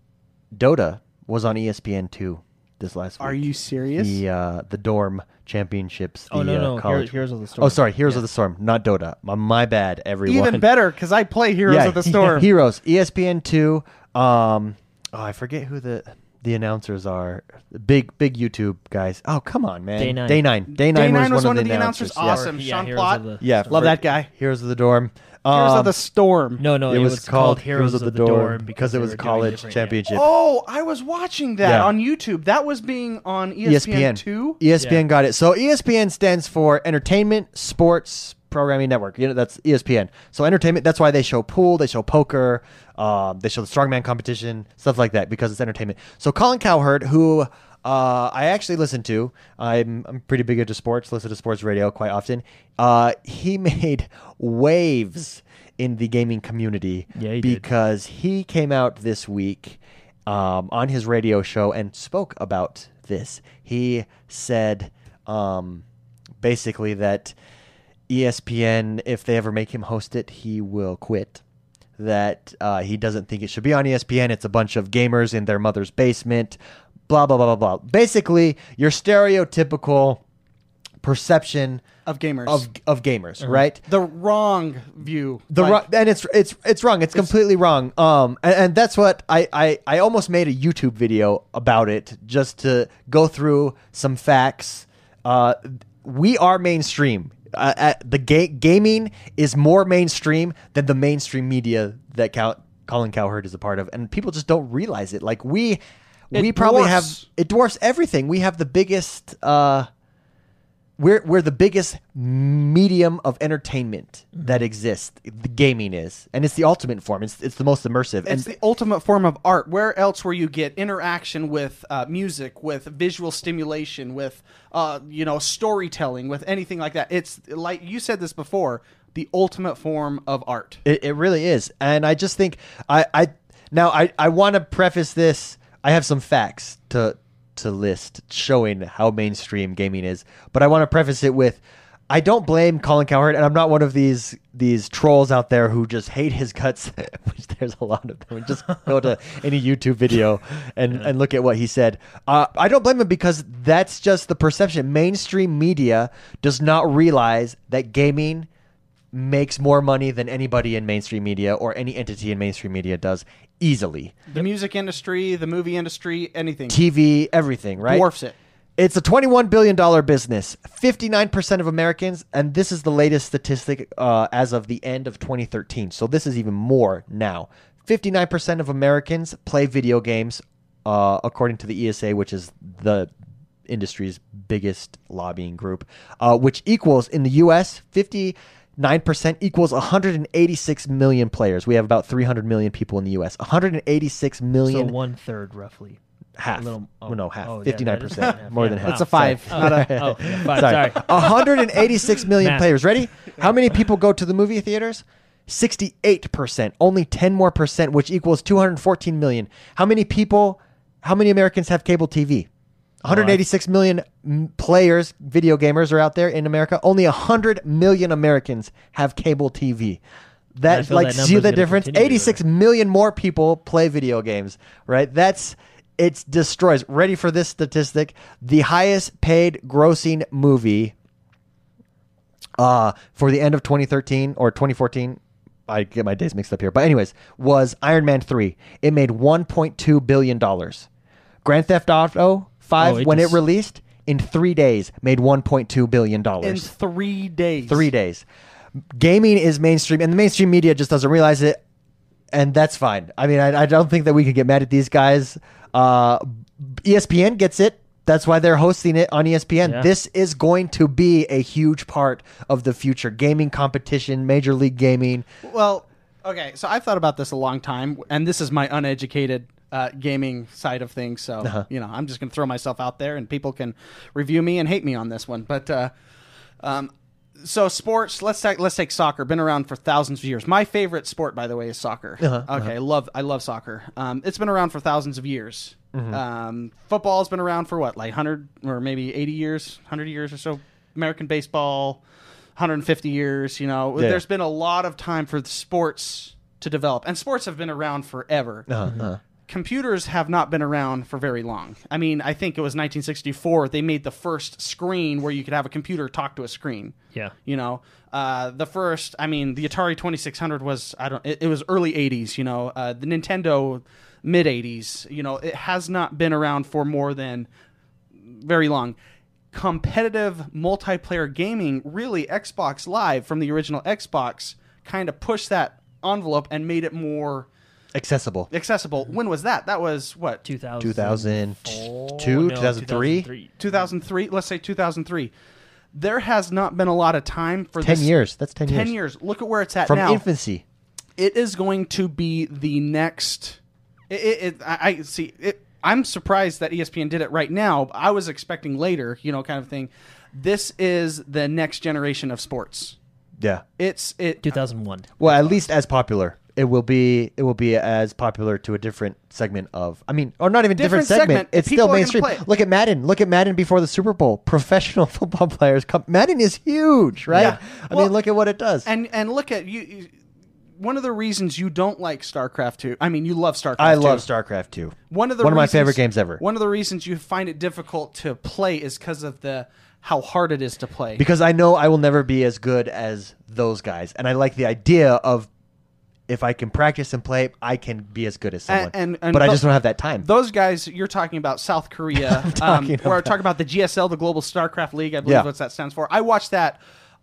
Dota was on E ESPN two this last week. Are you serious? the uh, the dorm championships? The, Oh, no, uh, no, Hero- college- Heroes of the Storm. Oh, sorry, Heroes Yeah. of the Storm, not Dota. My, my bad, everyone. Even better because I play Heroes Yeah, of the Storm. Heroes, E ESPN two. Um, oh, I forget who the the announcers are. Big big YouTube guys. Oh, come on, man. Day nine. Day nine. Day nine, Day nine was, one of the announcers. Yeah. Awesome, Yeah, Sean Heroes Plott. of the- Yeah, Love that guy. Heroes of the Dorm. Heroes Um, of the Storm. No, no, it, was, called, Heroes of the, Dorm, because they it was were a doing college different- yeah. championship. Oh, I was watching that Yeah. E on YouTube. That was being on E ESPN, ESPN. two. ESPN Yeah. got it. So E ESPN stands for Entertainment Sports Programming Network. You know that's E ESPN. So entertainment. That's why they show pool, they show poker, um, they show the strongman competition, stuff like that because it's entertainment. So Colin Cowherd, who uh, I actually listen to, I'm I'm pretty big into sports. Listen to sports radio quite often. Uh, he made waves in the gaming community Yeah, he did. because he came out this week um, on his radio show and spoke about this. He said um, basically that E ESPN, if they ever make him host it, he will quit. That uh, he doesn't think it should be on E ESPN. It's a bunch of gamers in their mother's basement. Blah blah blah blah blah. Basically, your stereotypical perception of gamers. of of gamers, Uh-huh. right? the wrong view. the Like, wrong, and it's it's it's wrong. It's, completely wrong. Um, and, and that's what I, I I almost made a YouTube video about it just to go through some facts. Uh, we are mainstream. Uh, uh, the ga- gaming is more mainstream than the mainstream media that Cal- Colin Cowherd is a part of, and people just don't realize it. Like we, we probably have dwarfs. it dwarfs everything. We have the biggest. Uh, we're we're the biggest medium of entertainment that exists. The gaming is, and it's the ultimate form. It's it's the most immersive. It's and the ultimate form of art. Where else where you get interaction with uh, music, with visual stimulation, with uh, you know storytelling, with anything like that? It's like you said this before. The ultimate form of art. it, it really is. And I just think I I now I I want to preface this. I have some facts to to list showing how mainstream gaming is, but I want to preface it with. I don't blame Colin Cowherd, and I'm not one of these these trolls out there who just hate his guts, which there's a lot of them. Just go to any YouTube video and, and look at what he said. Uh, I don't blame him because that's just the perception. Mainstream media does not realize that gaming makes more money than anybody in mainstream media or any entity in mainstream media does easily. The music industry, the movie industry, anything TV, everything, right? dwarfs it. It's a $21 billion business. 59% of Americans, and this is the latest statistic uh, as of the end of 2013. So this is even more now. 59% of Americans play video games, uh, according to the ESA, which is the industry's biggest lobbying group, uh, which equals in the US 59% equals 186 million players. We have about 300 million people in the US. 186 So million one third, roughly. half. A little- oh, no, half. oh, yeah, that is 59%. half, More yeah. than half. That's a Sorry. five, not a- Oh, yeah, five, sorry. 186 million Math. players. Ready? How many people go to the movie theaters? 68%. Only 10 more percent, which equals 214 million. How many people, how many Americans have cable Oh, TV? 186 million m- players, video gamers are out there in America. Only 100 million Americans have cable TV. I That feel like that see number's the gonna difference. continue to go 86 million more people play video games, right? That's it destroys. Ready for this statistic? The highest paid grossing movie uh, for the end of 2013 or 2014. I get my days mixed up here, but anyways, was Iron Man three? It made 1.2 billion dollars. Grand Theft Auto five, Oh, it when just- it released in three days, made 1.2 billion In dollars three days. three days. Gaming is mainstream, and the mainstream media just doesn't realize it, and that's fine. I mean, I, I don't think that we can get mad at these guys. Uh, ESPN gets it. That's why they're hosting it on E ESPN. Yeah. This is going to be a huge part of the future gaming competition, Major League Gaming. Well, okay, so I've thought about this a long time, and this is my uneducated uh, gaming side of things. So you know, I'm just going to throw myself out there, and people can review me and hate me on this one. But uh, um, so sports. Let's take let's take soccer. Been around for thousands of years. My favorite sport, by the way, is soccer. Uh-huh, okay, love I love soccer. Um, it's been around for thousands of years. Mm-hmm. Um, football's been around for what, like hundred or maybe eighty years, hundred years or so. American baseball, 150 years. You know, Yeah. there's been a lot of time for the sports to develop, and sports have been around forever. Uh-huh. computers have not been around for very long. I mean, I think it was 1964 they made the first screen where you could have a computer talk to a screen. Yeah. You know, uh, the first, I mean, the Atari 2600 was, I don't, it, it was early 80s, you know, uh, the Nintendo mid 80s, you know, it has not been around for more than very long. Competitive multiplayer gaming, really, Xbox Live from the original Xbox kind of pushed that envelope and made it more Accessible. accessible. Mm-hmm. When was that? That was what? 2000 Oh, 2002, 2003? 2003. Let's say 2003. There has not been a lot of time for Ten this- years. That's ten, 10 years. Look at where it's at from now. infancy. it is going to be the next. It, it, it, I, I see. It, I'm surprised that E ESPN did it right now. I was expecting later, you know, kind of thing. This is the next generation of sports. Yeah. It's it. 2001. Well, at least as popular. It will be. It will be as popular to a different segment of. I mean, or not even different, Different segment. It's People still are gonna mainstream. play it. Look at Madden. Look at Madden before the Super Bowl. Professional football players come. Madden is huge, right? Yeah. I Well, mean, look at what it does. And and look at you. you one of the reasons you don't like StarCraft 2. I mean, you love StarCraft I 2. love StarCraft too. One of the one of my reasons- favorite games ever. One of the reasons you find it difficult to play is because of the how hard it is to play. because I know I will never be as good as those guys, and I like the idea of if I can practice and play, I can be as good as someone. and- and but I tho- just don't have that time. Those guys you're talking about, South Korea. um, talking we're about- talking about the GSL, the Global StarCraft League. I believe Yeah. what that stands for. I watch that